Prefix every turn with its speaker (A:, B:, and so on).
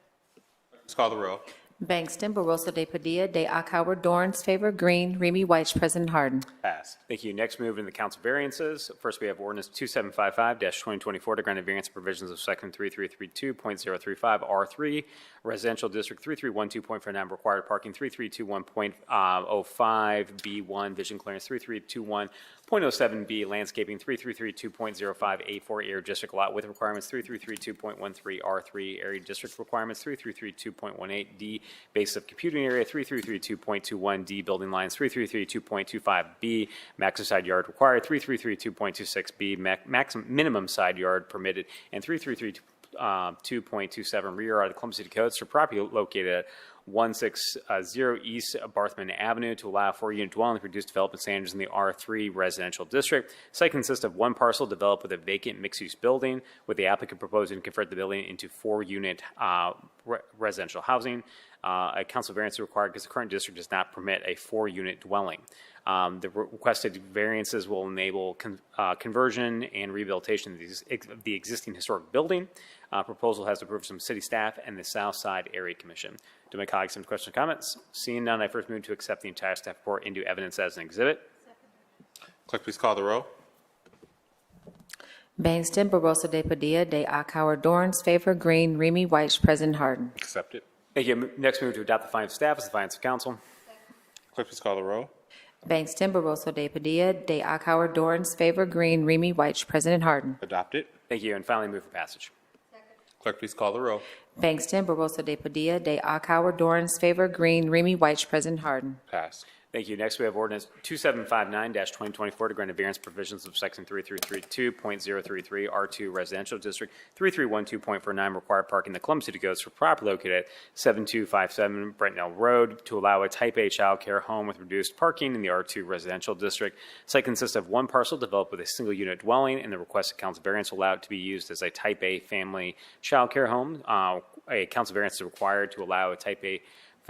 A: Let's call the row.
B: Bangston, Barosa de Padilla, de Akauer, Dorans, Favor, Green, Remy White, President Harden.
C: Passed. Thank you. Next, we move into the council variances. First, we have ordinance 2755-2024 to grant a variance provisions of section 3332.035R3, residential district 3312.49, required parking 3321.05B1, vision clearance 3321.07B, landscaping 3332.05A4, area district lot with requirements 3332.13R3, area district requirements 3332.18D, base of computing area 3332.21D, building lines 3332.25B, maximum side yard required 3332.26B, max- maximum, minimum side yard permitted, and 333 um, 2.27 rear yard of the Columbus City Codes for property located at 160 East Barthman Avenue to allow for unit dwelling with reduced development standards in the R3 residential district. Site consists of one parcel developed with a vacant mixed-use building, with the applicant proposing to convert the building into four-unit uh, re- residential housing. Uh, A council variance is required because the current district does not permit a four-unit dwelling. Um, The re- requested variances will enable con- uh, conversion and rehabilitation of these- ex- of the existing historic building. Uh, Proposal has approval from city staff and the South Side Area Commission. Do my colleagues have any questions or comments? Seeing none, I first move to accept the entire staff report into evidence as an exhibit.
A: Clerk, please call the row.
B: Bangston, Barosa de Padilla, de Akauer, Dorans, Favor, Green, Remy White, President Harden.
A: Accept it.
C: Thank you. M- Next, move to adopt the findings of staff as the findings of council.
A: Clerk, please call the row.
B: Bangston, Barosa de Padilla, de Akauer, Dorans, Favor, Green, Remy White, President Harden.
A: Adopt it.
C: Thank you, and finally move for passage.
A: Clerk, please call the row.
B: Bangston, Barosa de Padilla, de Akauer, Dorans, Favor, Green, Remy White, President Harden.
A: Pass.
C: Thank you. Next, we have ordinance 2759-2024 to grant a variance provisions of section 3332.033 R2 Residential District, 3312.49 required parking the Columbus City Codes for property located at 7257 Brentnell Road to allow a type A childcare home with reduced parking in the R2 Residential District. Site consists of one parcel developed with a single unit dwelling and the requested council variance allowed to be used as a type A family childcare home. Uh, A council variance is required to allow a type A